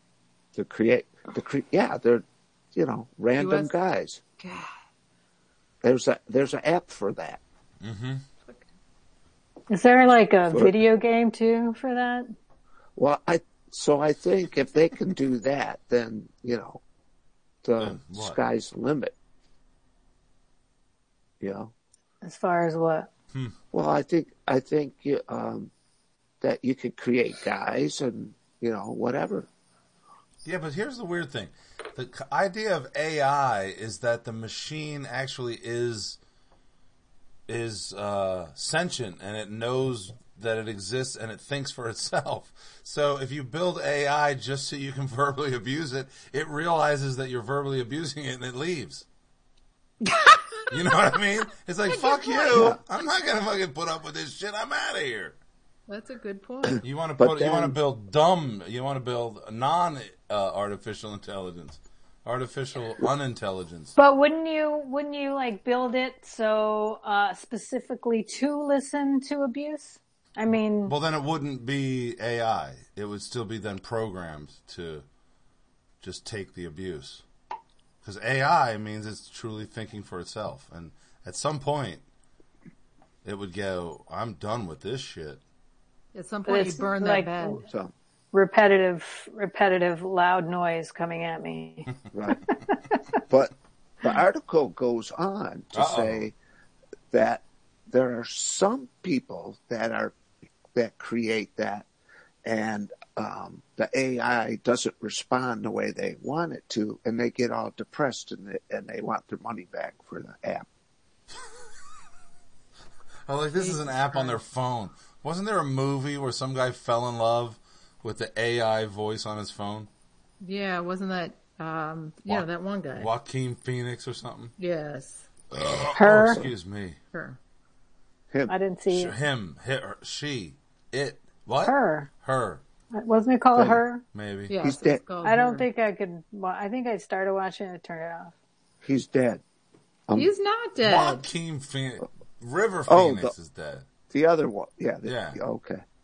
The create the cre- yeah, they're you know random US guys. God. There's a there's an app for that. Is there like a video game too for that? Well, I so I think if they can do that, then you know, the Then what? sky's the limit. You know, As far as what? well, I think I think you, um, that you could create guys and you know whatever. Yeah, but here's the weird thing. The c- idea of AI is that the machine actually is is uh, sentient and it knows that it exists and it thinks for itself. So if you build AI just so you can verbally abuse it, it realizes that you're verbally abusing it and it leaves. you know what I mean? It's like fuck you. I'm not gonna fucking put up with this shit. I'm out of here. That's a good point. You want to But put, you then- want to build dumb. You want to build non uh, artificial intelligence, artificial unintelligence. But wouldn't you wouldn't you like build it so uh, specifically to listen to abuse? I mean, Well, then it wouldn't be AI. It would still be then programmed to just take the abuse. Because AI means it's truly thinking for itself, and at some point, it would go, "I'm done with this shit." At some point, you It's burn like- that bed. So repetitive, repetitive, loud noise coming at me. right, but the article goes on to Uh-oh. say that there are some people that are that create that and um, the AI doesn't respond the way they want it to, and they get all depressed and they, and they want their money back for the app. I was Oh, like, this is an app on their phone. Wasn't there a movie where some guy fell in love with the AI voice on his phone? Yeah, wasn't that? Um, yeah, Wa- that one guy. Joaquin Phoenix or something. Yes, Oh, Her, excuse me. her. I didn't see Him, hi- her, she, it, what? her. Her. Wasn't it called Then- her? Maybe. Yes, He's it's dead. called I don't Her. think I could. wa- I think I started watching it and turned it off. He's dead. Um, he's not dead. Joaquin Phoenix. River Oh, Phoenix the- is dead. The other one. Yeah. the- Yeah. Okay.